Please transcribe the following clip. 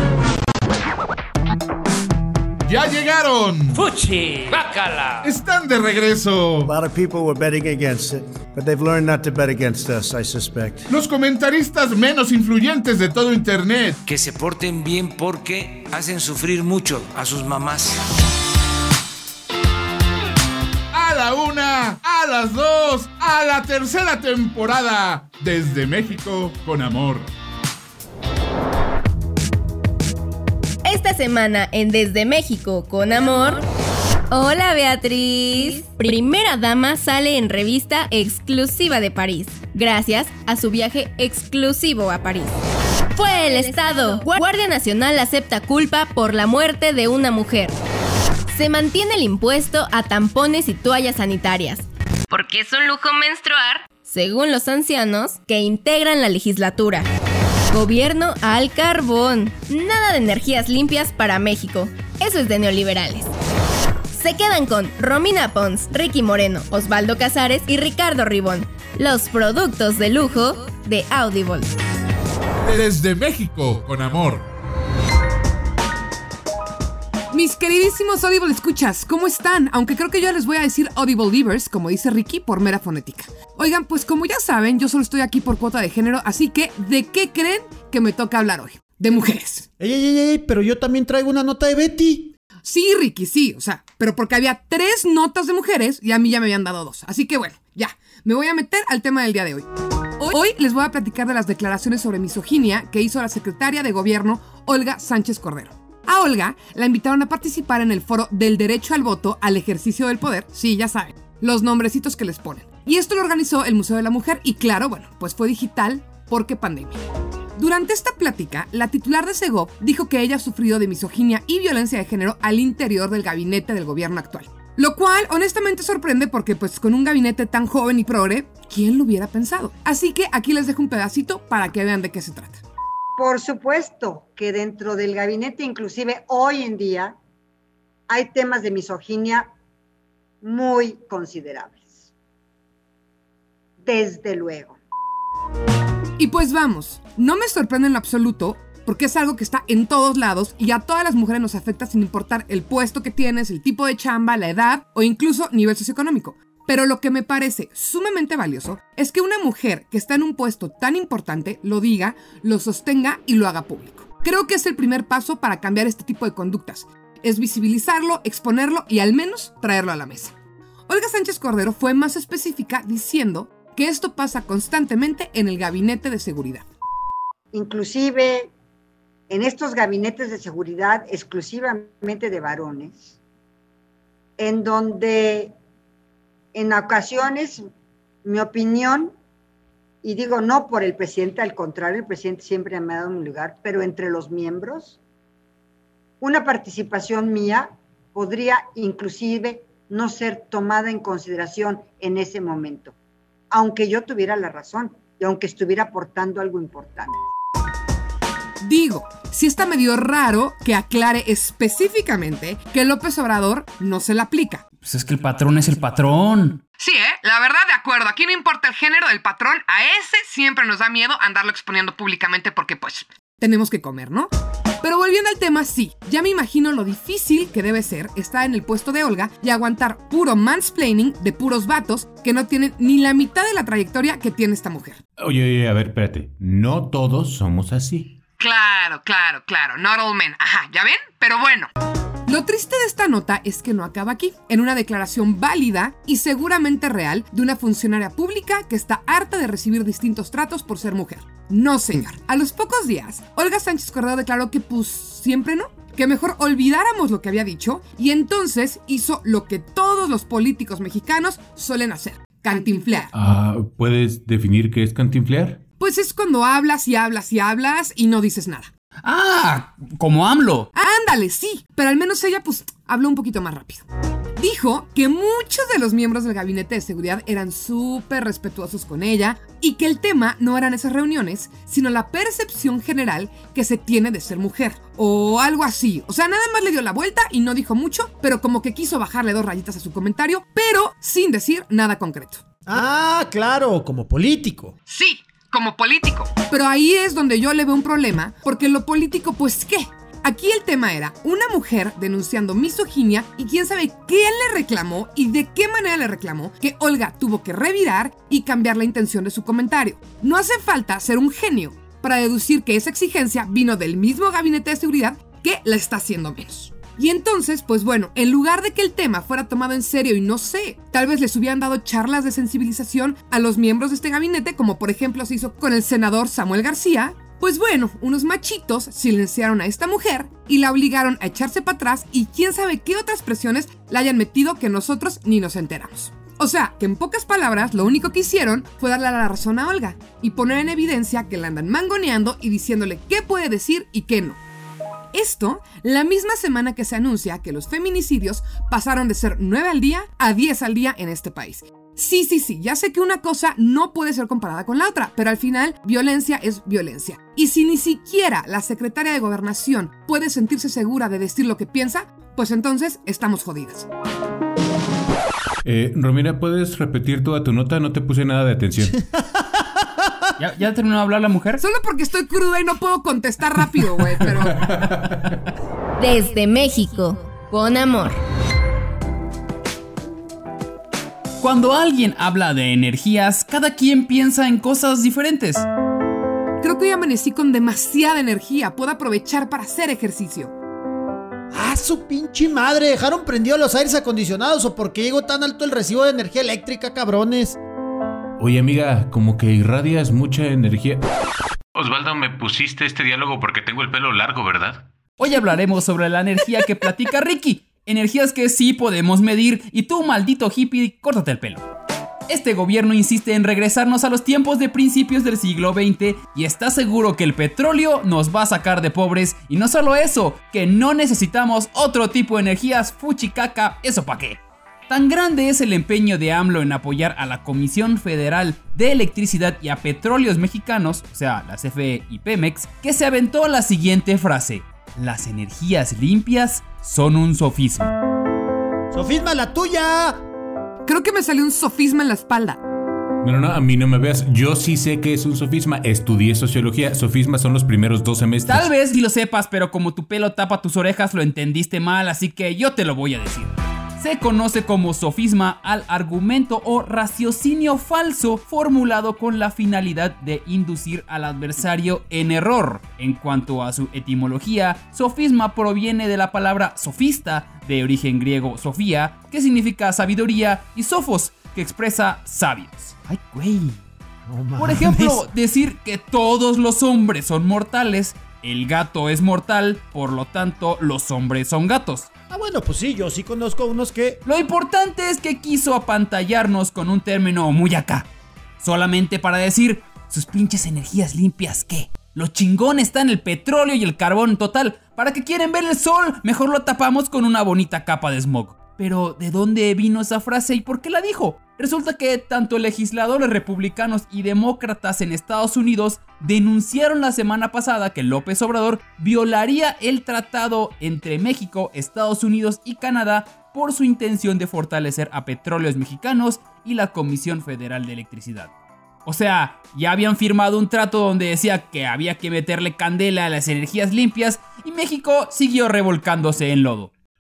¡Ya llegaron! ¡Fuchi! ¡Bácala! ¡Están de regreso! A lot of people were betting against it, but they've learned not to bet against us, I suspect. Los comentaristas menos influyentes de todo Internet. Que se porten bien porque hacen sufrir mucho a sus mamás. A la una, a las dos, a la tercera temporada. Desde México con amor. Esta semana en Desde México con Amor. Hola Beatriz. Primera dama sale en revista exclusiva de París, gracias a su viaje exclusivo a París. Fue el Estado. Guardia Nacional acepta culpa por la muerte de una mujer. Se mantiene el impuesto a tampones y toallas sanitarias. Porque es un lujo menstruar, según los ancianos que integran la legislatura. Gobierno al carbón. Nada de energías limpias para México. Eso es de neoliberales. Se quedan con Romina Pons, Ricky Moreno, Osvaldo Casares y Ricardo Ribón. Los productos de lujo de Audible. Desde México con amor. Mis queridísimos Audible escuchas, ¿cómo están? Aunque creo que yo les voy a decir Audible Divers, como dice Ricky, por mera fonética. Oigan, pues como ya saben, yo solo estoy aquí por cuota de género, así que ¿de qué creen que me toca hablar hoy? De mujeres. Ey, ey, ey, ey, pero yo también traigo una nota de Betty. Sí, Ricky, sí, o sea, pero porque había tres notas de mujeres y a mí ya me habían dado dos. Así que bueno, ya, me voy a meter al tema del día de hoy. Hoy les voy a platicar de las declaraciones sobre misoginia que hizo la secretaria de gobierno Olga Sánchez Cordero. A Olga la invitaron a participar en el foro del derecho al voto al ejercicio del poder, sí, ya saben, los nombrecitos que les ponen. Y esto lo organizó el Museo de la Mujer y claro, bueno, pues fue digital porque pandemia. Durante esta plática, la titular de Segov dijo que ella ha sufrido de misoginia y violencia de género al interior del gabinete del gobierno actual. Lo cual honestamente sorprende porque pues con un gabinete tan joven y progre, ¿quién lo hubiera pensado? Así que aquí les dejo un pedacito para que vean de qué se trata. Por supuesto que dentro del gabinete, inclusive hoy en día, hay temas de misoginia muy considerables. Desde luego. Y pues vamos, no me sorprende en lo absoluto porque es algo que está en todos lados y a todas las mujeres nos afecta sin importar el puesto que tienes, el tipo de chamba, la edad o incluso nivel socioeconómico. Pero lo que me parece sumamente valioso es que una mujer que está en un puesto tan importante lo diga, lo sostenga y lo haga público. Creo que es el primer paso para cambiar este tipo de conductas. Es visibilizarlo, exponerlo y al menos traerlo a la mesa. Olga Sánchez Cordero fue más específica diciendo que esto pasa constantemente en el gabinete de seguridad. Inclusive en estos gabinetes de seguridad exclusivamente de varones, en donde en ocasiones mi opinión, y digo no por el presidente, al contrario, el presidente siempre me ha dado un lugar, pero entre los miembros, una participación mía podría inclusive no ser tomada en consideración en ese momento, aunque yo tuviera la razón y aunque estuviera aportando algo importante. Digo, si está medio raro que aclare específicamente que López Obrador no se la aplica. Pues es que el patrón es el patrón. Sí, ¿eh? La verdad, de acuerdo. Aquí no importa el género del patrón. A ese siempre nos da miedo andarlo exponiendo públicamente porque, pues, tenemos que comer, ¿no? Pero volviendo al tema, sí, ya me imagino lo difícil que debe ser estar en el puesto de Olga y aguantar puro mansplaining de puros vatos que no tienen ni la mitad de la trayectoria que tiene esta mujer. Oye, oye, a ver, espérate. No todos somos así. Claro, claro, claro. Not all men. Ajá, ¿ya ven? Pero bueno. Lo triste de esta nota es que no acaba aquí, en una declaración válida y seguramente real de una funcionaria pública que está harta de recibir distintos tratos por ser mujer. No, señor. A los pocos días, Olga Sánchez Cordero declaró que pues siempre no, que mejor olvidáramos lo que había dicho y entonces hizo lo que todos los políticos mexicanos suelen hacer, cantinflear. Ah, ¿Puedes definir qué es cantinflear? Pues es cuando hablas y hablas y hablas y no dices nada. Ah, como AMLO. Ándale, sí, pero al menos ella pues habló un poquito más rápido. Dijo que muchos de los miembros del gabinete de seguridad eran súper respetuosos con ella y que el tema no eran esas reuniones, sino la percepción general que se tiene de ser mujer. O algo así. O sea, nada más le dio la vuelta y no dijo mucho, pero como que quiso bajarle dos rayitas a su comentario, pero sin decir nada concreto. Ah, claro, como político. Sí, como político. Pero ahí es donde yo le veo un problema, porque lo político, pues qué. Aquí el tema era una mujer denunciando misoginia y quién sabe quién le reclamó y de qué manera le reclamó que Olga tuvo que revirar y cambiar la intención de su comentario. No hace falta ser un genio para deducir que esa exigencia vino del mismo gabinete de seguridad que la está haciendo menos. Y entonces, pues bueno, en lugar de que el tema fuera tomado en serio y no sé, tal vez les hubieran dado charlas de sensibilización a los miembros de este gabinete, como por ejemplo se hizo con el senador Samuel García, pues bueno, unos machitos silenciaron a esta mujer y la obligaron a echarse para atrás y quién sabe qué otras presiones la hayan metido que nosotros ni nos enteramos. O sea, que en pocas palabras, lo único que hicieron fue darle la razón a Olga y poner en evidencia que la andan mangoneando y diciéndole qué puede decir y qué no. Esto, la misma semana que se anuncia que los feminicidios pasaron de ser 9 al día a 10 al día en este país. Sí, sí, sí, ya sé que una cosa no puede ser comparada con la otra, pero al final violencia es violencia. Y si ni siquiera la secretaria de gobernación puede sentirse segura de decir lo que piensa, pues entonces estamos jodidas. Eh, Romina, ¿puedes repetir toda tu nota? No te puse nada de atención. ¿Ya, ¿Ya terminó de hablar la mujer? Solo porque estoy cruda y no puedo contestar rápido, güey, pero... Desde México, con amor. Cuando alguien habla de energías, cada quien piensa en cosas diferentes. Creo que hoy amanecí con demasiada energía. Puedo aprovechar para hacer ejercicio. ¡Ah, su pinche madre! ¿Dejaron prendidos los aires acondicionados o por qué llegó tan alto el recibo de energía eléctrica, cabrones? Oye, amiga, como que irradias mucha energía. Osvaldo, me pusiste este diálogo porque tengo el pelo largo, ¿verdad? Hoy hablaremos sobre la energía que platica Ricky. Energías que sí podemos medir y tú, maldito hippie, córtate el pelo. Este gobierno insiste en regresarnos a los tiempos de principios del siglo XX y está seguro que el petróleo nos va a sacar de pobres y no solo eso, que no necesitamos otro tipo de energías fuchicaca, eso pa' qué. Tan grande es el empeño de AMLO en apoyar a la Comisión Federal de Electricidad y a Petróleos Mexicanos, o sea, la CFE y Pemex, que se aventó la siguiente frase. Las energías limpias son un sofisma. ¡Sofisma la tuya! Creo que me salió un sofisma en la espalda. No, no, no, a mí no me veas. Yo sí sé que es un sofisma. Estudié sociología. Sofismas son los primeros dos semestres. Tal vez ni lo sepas, pero como tu pelo tapa tus orejas lo entendiste mal, así que yo te lo voy a decir. Se conoce como sofisma al argumento o raciocinio falso formulado con la finalidad de inducir al adversario en error. En cuanto a su etimología, sofisma proviene de la palabra sofista, de origen griego sofía, que significa sabiduría, y sofos, que expresa sabios. Ay, güey. Por ejemplo, decir que todos los hombres son mortales, el gato es mortal, por lo tanto los hombres son gatos. Ah, bueno, pues sí, yo sí conozco unos que... Lo importante es que quiso apantallarnos con un término muy acá. Solamente para decir, sus pinches energías limpias, ¿qué? Lo chingón está en el petróleo y el carbón total. ¿Para que quieren ver el sol? Mejor lo tapamos con una bonita capa de smog. Pero, ¿de dónde vino esa frase y por qué la dijo? Resulta que tanto legisladores republicanos y demócratas en Estados Unidos denunciaron la semana pasada que López Obrador violaría el tratado entre México, Estados Unidos y Canadá por su intención de fortalecer a petróleos mexicanos y la Comisión Federal de Electricidad. O sea, ya habían firmado un trato donde decía que había que meterle candela a las energías limpias y México siguió revolcándose en lodo.